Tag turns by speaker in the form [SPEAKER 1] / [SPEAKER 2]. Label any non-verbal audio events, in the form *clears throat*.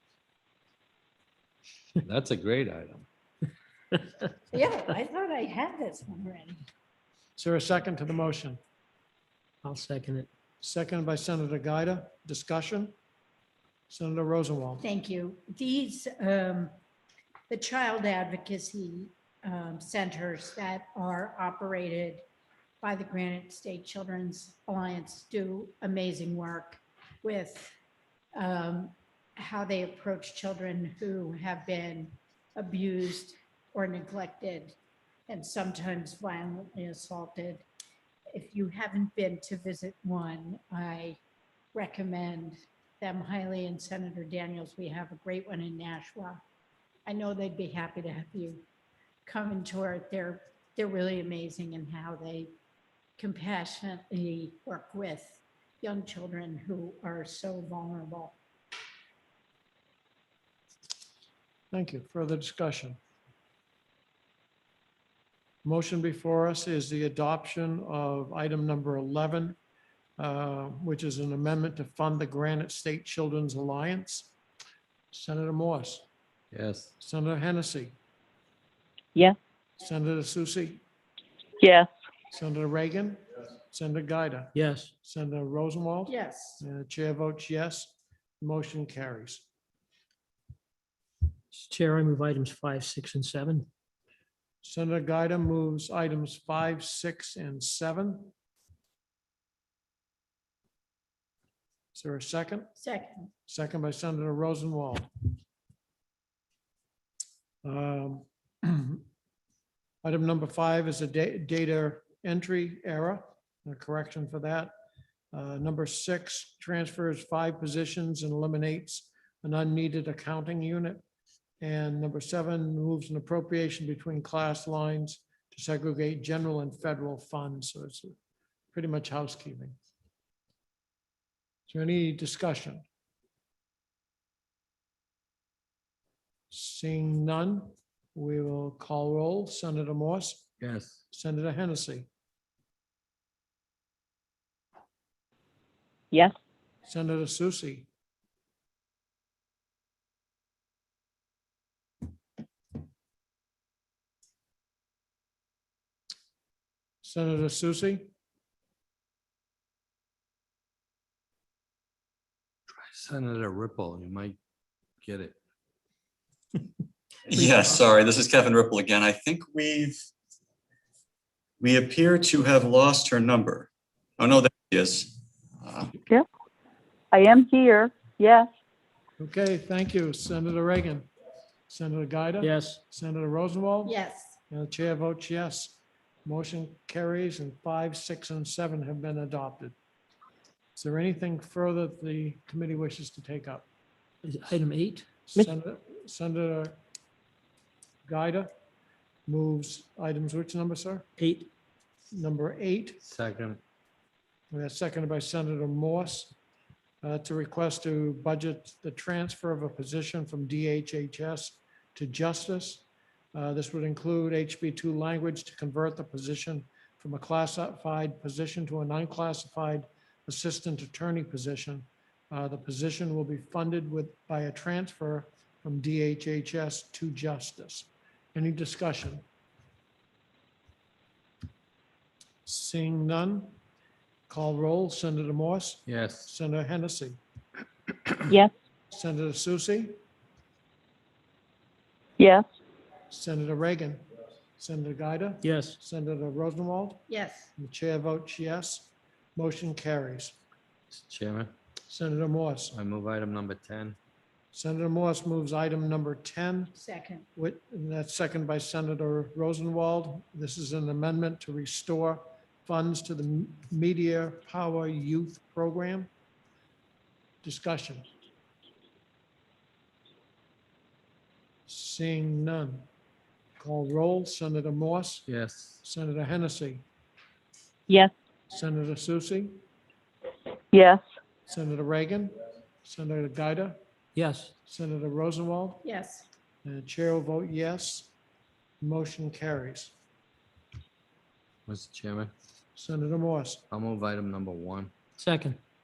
[SPEAKER 1] That's a great item.
[SPEAKER 2] Yeah, I thought I had this one ready.
[SPEAKER 3] Is there a second to the motion?
[SPEAKER 4] I'll second it.
[SPEAKER 3] Seconded by Senator Gaida. Discussion? Senator Rosenwald.
[SPEAKER 2] Thank you. These, um, the child advocacy um, centers that are operated by the Granite State Children's Alliance do amazing work with um, how they approach children who have been abused or neglected and sometimes violently assaulted. If you haven't been to visit one, I recommend them highly and Senator Daniels, we have a great one in Nashua. I know they'd be happy to have you come and tour it. They're, they're really amazing in how they compassionately work with young children who are so vulnerable.
[SPEAKER 3] Thank you. Further discussion? Motion before us is the adoption of item number 11, uh, which is an amendment to fund the Granite State Children's Alliance. Senator Morse,
[SPEAKER 1] Yes.
[SPEAKER 3] Senator Hennessy.
[SPEAKER 5] Yes.
[SPEAKER 3] Senator Susie,
[SPEAKER 5] Yes.
[SPEAKER 3] Senator Reagan, Senator Gaida,
[SPEAKER 4] Yes,
[SPEAKER 3] Senator Rosenwald.
[SPEAKER 2] Yes.
[SPEAKER 3] And the chair votes yes, motion carries.
[SPEAKER 4] Chair, I move items five, six, and seven.
[SPEAKER 3] Senator Gaida moves items five, six, and seven. Is there a second?
[SPEAKER 2] Second,
[SPEAKER 3] Second by Senator Rosenwald. Um, *clears throat* Item number five is a da- data entry error, a correction for that. Uh, Number six, transfers five positions and eliminates an unneeded accounting unit. And number seven, moves an appropriation between class lines to segregate general and federal funds. So it's pretty much housekeeping. Is there any discussion? Seeing none, we will call roll. Senator Morse,
[SPEAKER 1] Yes.
[SPEAKER 3] Senator Hennessy,
[SPEAKER 5] Yes.
[SPEAKER 3] Senator Susie, Senator Susie,
[SPEAKER 1] Try Senator Ripple, you might get it.
[SPEAKER 6] *laughs* Yeah, sorry, this is Kevin Ripple again. I think we've, we appear to have lost her number. Oh, no, there she is. Uh,
[SPEAKER 5] I am here. Yes.
[SPEAKER 3] Okay, thank you. Senator Reagan, Senator Gaida.
[SPEAKER 4] Yes,
[SPEAKER 3] Senator Rosenwald.
[SPEAKER 2] yes.
[SPEAKER 3] And the chair votes yes. Motion carries and five, six, and seven have been adopted. Is there anything further the committee wishes to take up?
[SPEAKER 4] Is item eight.
[SPEAKER 5] Mis-
[SPEAKER 3] Senator- Senator Gaida moves items, which number, sir?
[SPEAKER 4] Eight.
[SPEAKER 3] Number eight,
[SPEAKER 1] Second.
[SPEAKER 3] and that's seconded by Senator Morse, uh, to request to budget the transfer of a position from DHHS to Justice. Uh, This would include HB2 language to convert the position from a classified position to an unclassified assistant attorney position. Uh, The position will be funded with, by a transfer from DHHS to Justice. Any discussion? Seeing none, call roll. Senator Morse,
[SPEAKER 1] Yes.
[SPEAKER 3] Senator Hennessy,
[SPEAKER 5] Yes.
[SPEAKER 3] Senator Susie,
[SPEAKER 5] Yes.
[SPEAKER 3] Senator Reagan, Senator Gaida,
[SPEAKER 4] Yes,
[SPEAKER 3] Senator Rosenwald,
[SPEAKER 2] Yes.
[SPEAKER 3] and the chair votes yes. Motion carries.
[SPEAKER 1] Mr. Chairman,
[SPEAKER 3] Senator Morse.
[SPEAKER 1] I move item number 10.
[SPEAKER 3] Senator Morse moves item number 10,
[SPEAKER 2] Second,
[SPEAKER 3] with, and that's second by Senator Rosenwald. This is an amendment to restore funds to the M- Media Power Youth Program. Discussion. Seeing none. Call roll. Senator Morse,
[SPEAKER 1] Yes.
[SPEAKER 3] Senator Hennessy,
[SPEAKER 5] Yes.
[SPEAKER 3] Senator Susie,
[SPEAKER 5] Yes.
[SPEAKER 3] Senator Reagan, Senator Gaida,
[SPEAKER 4] yes,
[SPEAKER 3] Senator Rosenwald,
[SPEAKER 2] yes.
[SPEAKER 3] And the chair will vote yes. Motion carries.
[SPEAKER 1] Mr. Chairman,
[SPEAKER 3] Senator Morse,
[SPEAKER 1] I'll move item number one.
[SPEAKER 4] second.